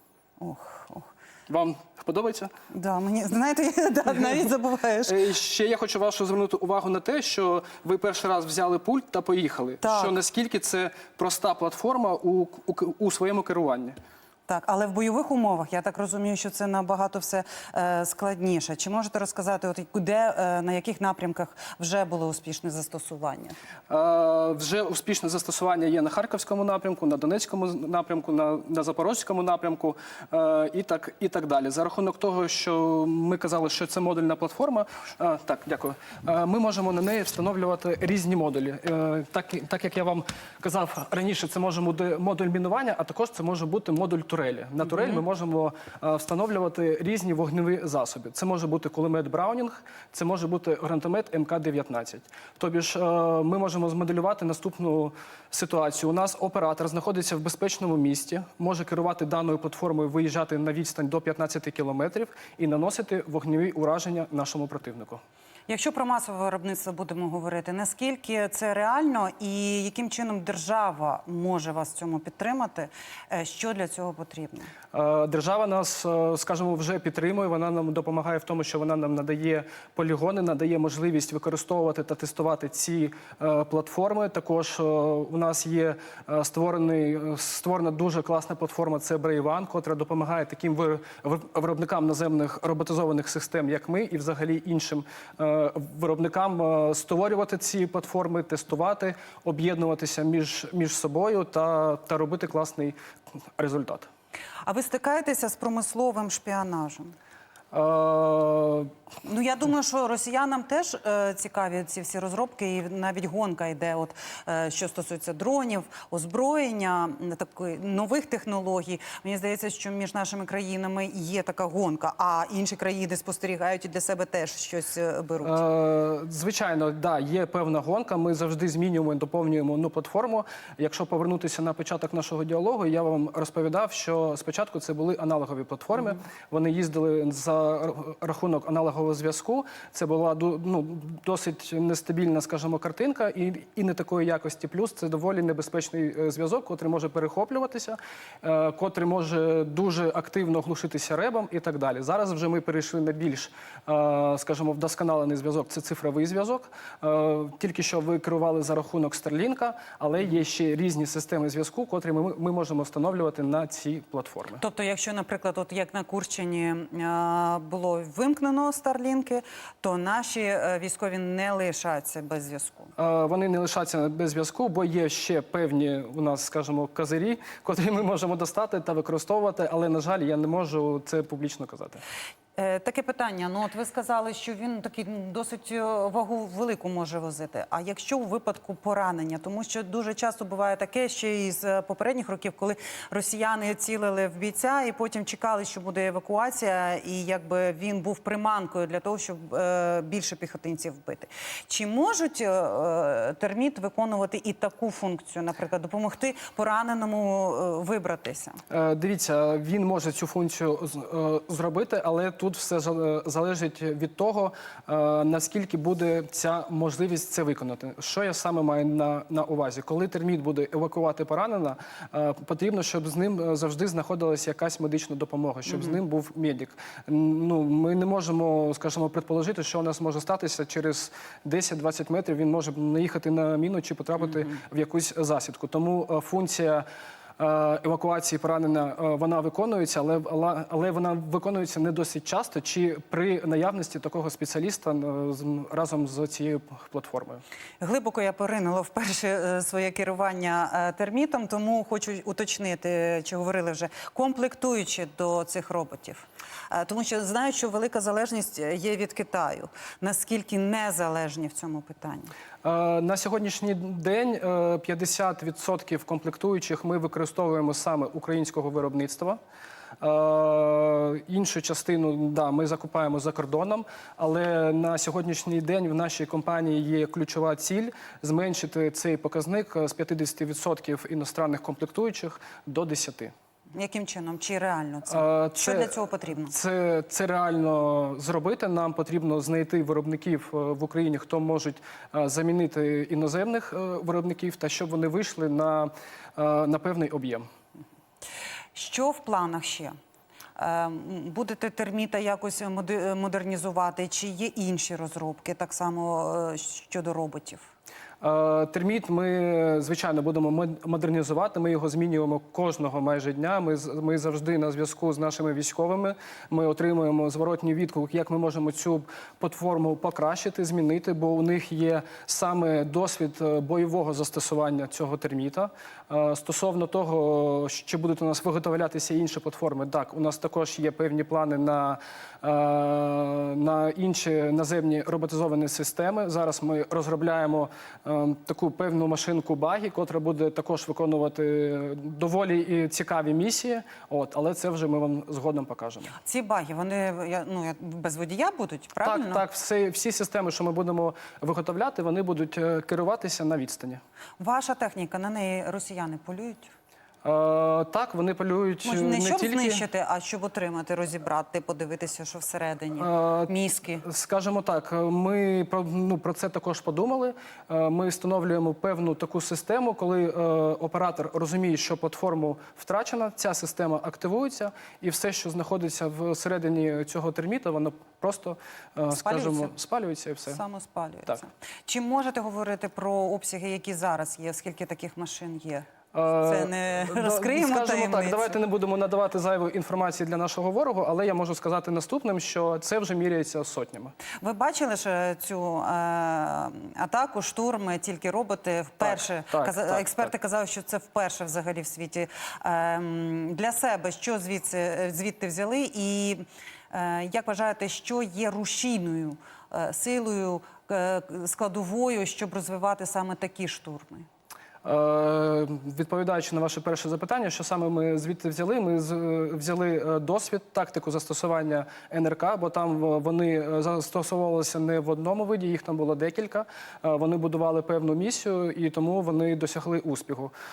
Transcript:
Ох, ох. Вам подобається? Да, мені знаєте, да, навіть забуваєш. Е, Ще я хочу вашу звернути увагу на те, що ви перший раз взяли пульт та поїхали. Так. Що наскільки це проста платформа у, у, у своєму керуванні. Так, але в бойових умовах я так розумію, що це набагато все е, складніше. Чи можете розказати, от де е, на яких напрямках вже було успішне застосування? Е, Вже успішне застосування є на Харківському напрямку, на Донецькому напрямку, на, на Запорозькому напрямку е, і так, і так далі. За рахунок того, що ми казали, що це модульна платформа. е, Так, дякую. Е, Ми можемо на неї встановлювати різні модулі. Е, Так, так як я вам казав раніше, це може бути модуль мінування, а також це може бути модуль турелі. На турель ми можемо е, встановлювати різні вогневі засоби. Це може бути кулемет Браунінг, це може бути гранатомет МК-19. Тобі ж е, ми можемо змоделювати наступну ситуацію. У нас оператор знаходиться в безпечному місті, може керувати даною платформою, виїжджати на відстань до 15 кілометрів і наносити вогневі ураження нашому противнику. Якщо про масове виробництво будемо говорити, наскільки це реально і яким чином держава може вас в цьому підтримати? Е, Що для цього потрібно? Е, Держава нас, е, скажімо, вже підтримує. Вона нам допомагає в тому, що вона нам надає полігони, надає можливість використовувати та тестувати ці платформи. Також у нас є створений створена дуже класна платформа. Це Brave котра допомагає таким вир- вир- виробникам наземних роботизованих систем, як ми, і взагалі іншим виробникам е, створювати ці платформи, тестувати, об'єднуватися між, між собою та, та робити класний результат. А ви стикаєтеся з промисловим шпіонажем? Ну я думаю, що росіянам теж е, цікаві ці всі розробки, і навіть гонка йде. От е, що стосується дронів, озброєння, такої нових технологій. Мені здається, що між нашими країнами є така гонка, а інші країни спостерігають і для себе теж щось е, беруть. Е, Звичайно, да, є певна гонка. Ми завжди змінюємо і доповнюємо одну платформу. Якщо повернутися на початок нашого діалогу, я вам розповідав, що спочатку це були аналогові платформи. Вони їздили за рахунок аналогового зв'язку. Це була ну, досить нестабільна, скажімо, картинка і, і не такої якості. Плюс це доволі небезпечний е, зв'язок, котрий може перехоплюватися, е, котрий може дуже активно глушитися ребом і так далі. Зараз вже ми перейшли на більш, е, скажімо, вдосконалений зв'язок. Це цифровий зв'язок. Е, Тільки що ви керували за рахунок Старлінка, але є ще різні системи зв'язку, котрі ми, ми можемо встановлювати на ці платформи. Тобто, якщо, наприклад, от як на Курщині е, було вимкнено старлінки, то наші е, військові не лишаться без зв'язку. Е, Вони не лишаться без зв'язку, бо є ще певні у нас, скажімо, козирі, котрі ми можемо достати та використовувати. Але на жаль, я не можу це публічно казати. Е, Таке питання. Ну, от ви сказали, що він такий досить е, вагу велику може возити. А якщо у випадку поранення, тому що дуже часто буває таке, ще із е, попередніх років, коли росіяни цілили в бійця і потім чекали, що буде евакуація, і якби він був приманкою для того, щоб е, більше піхотинців вбити. Чи можуть е, терміт виконувати і таку функцію, наприклад, допомогти пораненому вибратися? Е, Дивіться, він може цю функцію е, зробити, але тут все залежить від того, е, наскільки буде ця можливість це виконати. Що я саме маю на, на увазі? Коли терміт буде евакувати поранена, е, потрібно, щоб з ним е, завжди знаходилася якась медична допомога, щоб з ним був медик. Ну, ми не можемо, скажімо, предположити, що у нас може статися через 10-20 метрів. Він може наїхати на міну чи потрапити в якусь засідку. Тому функція евакуації поранення е, вона виконується, але, але- вона виконується не досить часто чи при наявності такого спеціаліста е, разом з цією платформою. Глибоко я поринула в перше е, своє керування е, термітом, тому хочу уточнити, чи говорили вже комплектуючи до цих роботів. Е, Тому що знаю, що велика залежність є від Китаю. Наскільки незалежні в цьому питанні? Е, На сьогоднішній день е, 50% комплектуючих ми використовуємо саме українського виробництва. Е, Іншу частину да, ми закупаємо за кордоном, але на сьогоднішній день в нашій компанії є ключова ціль зменшити цей показник е, з 50% іностранних комплектуючих до 10%. Яким чином? Чи реально це? Е, Що для цього потрібно? Це, це реально зробити. Нам потрібно знайти виробників е, в Україні, хто можуть е, замінити іноземних е, виробників, та щоб вони вийшли на, на певний об'єм. Що в планах ще? Будете терміта якось модернізувати? Чи є інші розробки так само щодо роботів? Е, Терміт ми звичайно будемо мод- модернізувати. Ми його змінюємо кожного майже дня. Ми ми завжди на зв'язку з нашими військовими. Ми отримуємо зворотній відгук, як ми можемо цю платформу покращити, змінити, бо у них є саме досвід е, бойового застосування цього терміта. Е, Стосовно того, чи будуть у нас виготовлятися інші платформи, так у нас також є певні плани на, на інші наземні роботизовані системи. Зараз ми розробляємо таку певну машинку багі, котра буде також виконувати доволі і цікаві місії. От, але це вже ми вам згодом покажемо. Ці баги, вони я- ну, без водія будуть, правильно? Так, так, всі, всі системи, що ми будемо виготовляти, вони будуть е, керуватися на відстані. Ваша техніка, на неї росіяни полюють? Е, так, вони полюють Може, е, не не щоб тільки. знищити, а щоб отримати, розібрати, подивитися, що всередині. Е, Мізки. Скажімо так, ми про, ну, про це також подумали. Е, Ми встановлюємо певну таку систему, коли е, оператор розуміє, що платформу втрачена, ця система активується, і все, що знаходиться всередині цього терміта, воно просто е, скажімо, спалюється і все. Самоспалюється. Так. Чи можете говорити про обсяги, які зараз є? Скільки таких машин є? Е, Це не да, розкриємо Скажімо таємницю? так, давайте не будемо надавати зайвої інформації для нашого ворогу, але я можу сказати наступним, що це вже міряється сотнями. Ви бачили ж цю е, атаку, штурм, тільки роботи вперше. так, Каза- так, експерти так. казали, що це вперше взагалі в світі. Е, для себе що звідси звідти взяли, і е, як вважаєте, що є рушійною е, силою, е, складовою, щоб розвивати саме такі штурми? Е, Відповідаючи на ваше перше запитання, що саме ми звідти взяли? Ми з- взяли е, досвід, тактику застосування НРК, бо там е, вони е, застосовувалися не в одному виді, їх там було декілька. Е, Вони будували певну місію і тому вони досягли успіху.